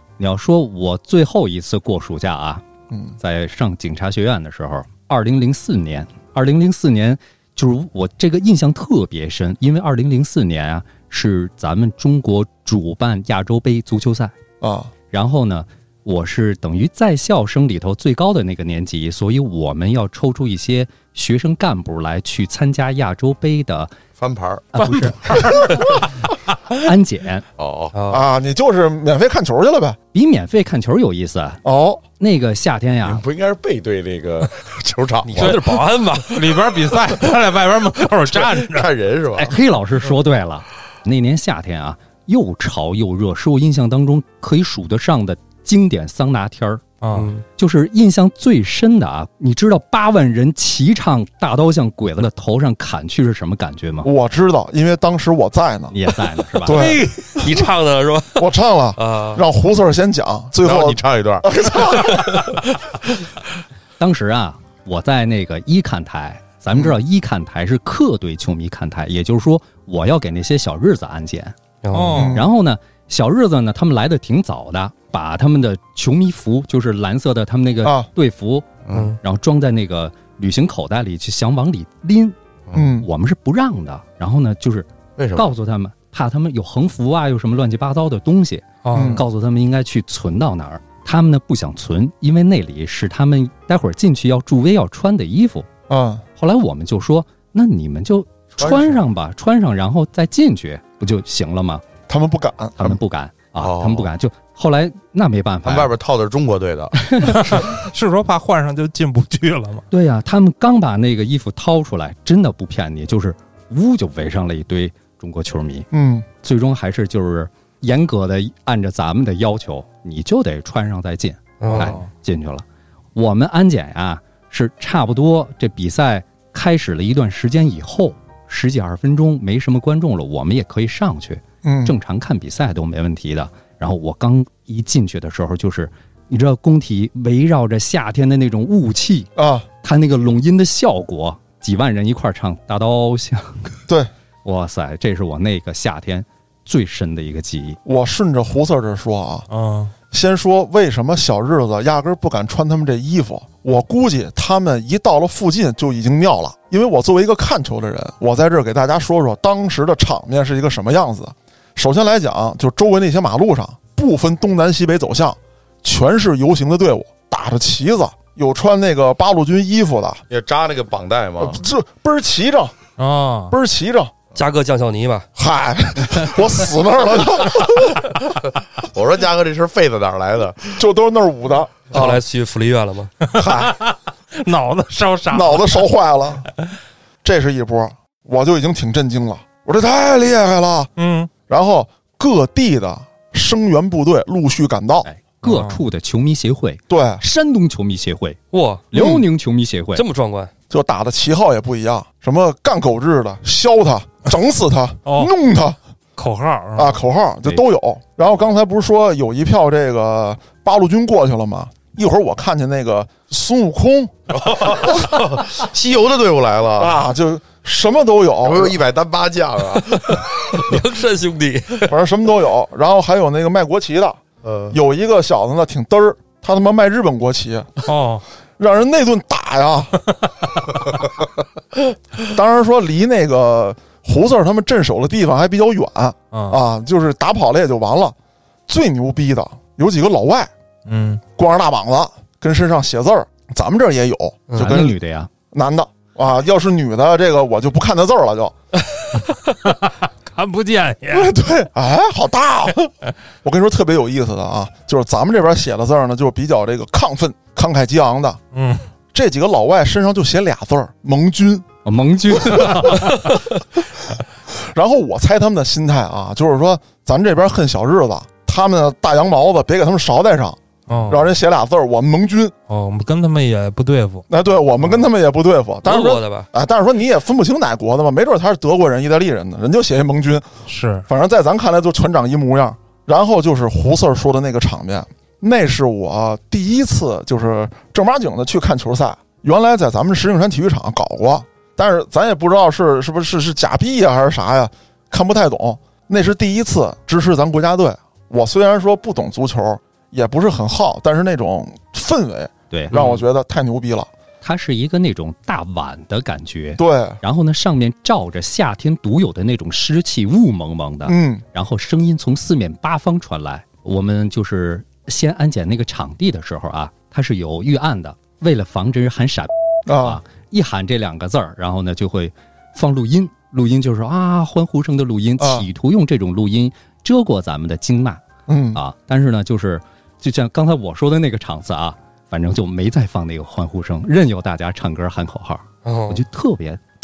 你要说我最后一次过暑假啊，嗯，在上警察学院的时候，二零零四年，二零零四年就是我这个印象特别深，因为二零零四年啊是咱们中国主办亚洲杯足球赛，啊，然后呢，我是等于在校生里头最高的那个年级，所以我们要抽出一些学生干部来去参加亚洲杯的翻牌儿啊，不是 安检，哦，啊，啊，你就是免费看球去了呗？比免费看球有意思。啊哦，那个夏天你呀们，不应该是背对那 个球场吗？啊你说的是保安吧？ 里边比赛，他在外边门口站着，看人是吧哎，？黑老师说对了，那年夏天啊，又潮又热，是我印象当中可以数得上的经典桑拿天儿。啊，嗯就是印象最深的啊，你知道八万人齐唱大刀向鬼子的头上砍去是什么感觉吗？我知道，因为当时我在呢，你也在呢，是吧？对嘿，你唱的 是吧？我唱了，啊，让胡四儿先讲，最然后后你唱一段，当时啊，我在那个一看台，咱们嗯知道一看台是客队球迷看台，也就是说我要给那些小日子安检。哦，嗯然后呢，小日子呢，他们来的挺早的，把他们的球迷服，就是蓝色的他们那个啊队服，嗯，然后装在那个旅行口袋里去，想往里拎。 嗯，我们是不让的。然后呢，就是为什么？告诉他们，怕他们有横幅啊，有什么乱七八糟的东西，嗯嗯啊哦，告诉他们应该去存到哪儿。他们呢不想存，因为那里是他们待会儿进去要助威要穿的衣服。啊，后来我们就说，那你们就穿上吧，穿上然后再进去不就行了吗？他们不敢，他们不敢啊哦，他们不敢。就后来那没办他法们呀，外边套的是中国 队的，是说怕换上就进不去了吗？对呀、他们刚把那个衣服掏出来，真的不骗你，就是呜就围上了一堆中国球迷。嗯，最终还是就是严格的按照咱们的要求，你就得穿上再进，哎，进去了。我们安检呀、是差不多这比赛开始了一段时间以后，十几二十分钟没什么观众了，我们也可以上去嗯，正常看比赛都没问题的。然后我刚一进去的时候，就是你知道工体围绕着夏天的那种雾气，啊，它那个拢音的效果，几万人一块儿唱《大刀向》，对，哇塞，这是我那个夏天最深的一个记忆。我顺着胡 Sir 这说啊，嗯，先说为什么小日子压根儿不敢穿他们这衣服。我估计他们一到了附近就已经尿了，因为我作为一个看球的人，我在这儿给大家说说当时的场面是一个什么样子。首先来讲，就周围那些马路上，不分东南西北走向，全是游行的队伍，打着旗子，有穿那个八路军衣服的，也扎那个绑带呃吗？ 这倍儿齐整，啊，倍儿齐整。嘉哥酱小泥嘛，嗨， 我死那儿了，我说嘉哥，这身痱子哪儿来的？就都是那儿捂的。后来去福利院了 吗？嗨，哦脑子烧啊傻，脑子烧坏了。这是一波，我就已经挺震惊了，我这太厉害了。嗯，然后各地的声援部队陆续赶到，哎，各处的球迷协会，对，山东球迷协会、嗯哇，辽宁球迷协会，这么壮观！就打的旗号也不一样，什么干狗日的、削他、整死他、哦弄他口号嗯啊，啊，口号就都有。然后刚才不是说有一票这个八路军过去了吗？一会儿我看见那个孙悟空西游的队伍来了，啊，就什么都有，我有一百单八将啊， 梁山兄弟，反正什么都有。然后还有那个卖国旗的，呃，有一个小子呢挺嘚儿，他他妈卖日本国旗，哦，让人那顿打呀。 当然说离那个胡四儿他们镇守的地方还比较远啊，啊，就是打跑了也就完了。最牛逼的有几个老外，嗯，光着大膀子，跟身上写字儿，咱们这儿也有，就嗯男的跟女的呀？男的。啊，要是女的，这个我就不看她字儿了， 就看不见也， 对，哎，好大、啊！我跟你说，特别有意思的啊，就是咱们这边写的字儿呢，就是比较这个亢奋、慷慨激昂的，嗯，这几个老外身上就写俩字儿“盟军哦盟军，”，然后我猜他们的心态啊，就是说咱这边恨小日子，他们大羊毛子别给他们捎带上，嗯哦，让人写俩字儿“我们盟军哦，我们跟他们也不对付”。，哎，对我们跟他们也不对付，但德是国说的吧？啊，但是说你也分不清哪国的嘛，没准他是德国人、意大利人呢，人就写一盟军，是，反正在咱看来就全长一模样。然后就是胡四儿说的那个场面，那是我第一次就是正儿八经的去看球赛。原来在咱们石景山体育场搞过，但是咱也不知道是是不是是假币啊呀还是啥呀，看不太懂。那是第一次支持咱国家队。我虽然说不懂足球，也不是很好，但是那种氛围 对，让我觉得太牛逼了。它是一个那种大碗的感觉，对，然后呢，上面罩着夏天独有的那种湿气，雾蒙蒙的，嗯，然后声音从四面八方传来。我们就是先安检那个场地的时候啊，它是有预案的，为了防止喊闪啊啊，一喊这两个字儿，然后呢就会放录音，录音就是啊欢呼声的录音，啊企图用这种录音遮过咱们的惊骂嗯啊。但是呢，就是就像刚才我说的那个场次啊，反正就没再放那个欢呼声，任由大家唱歌喊口号，哦我就特别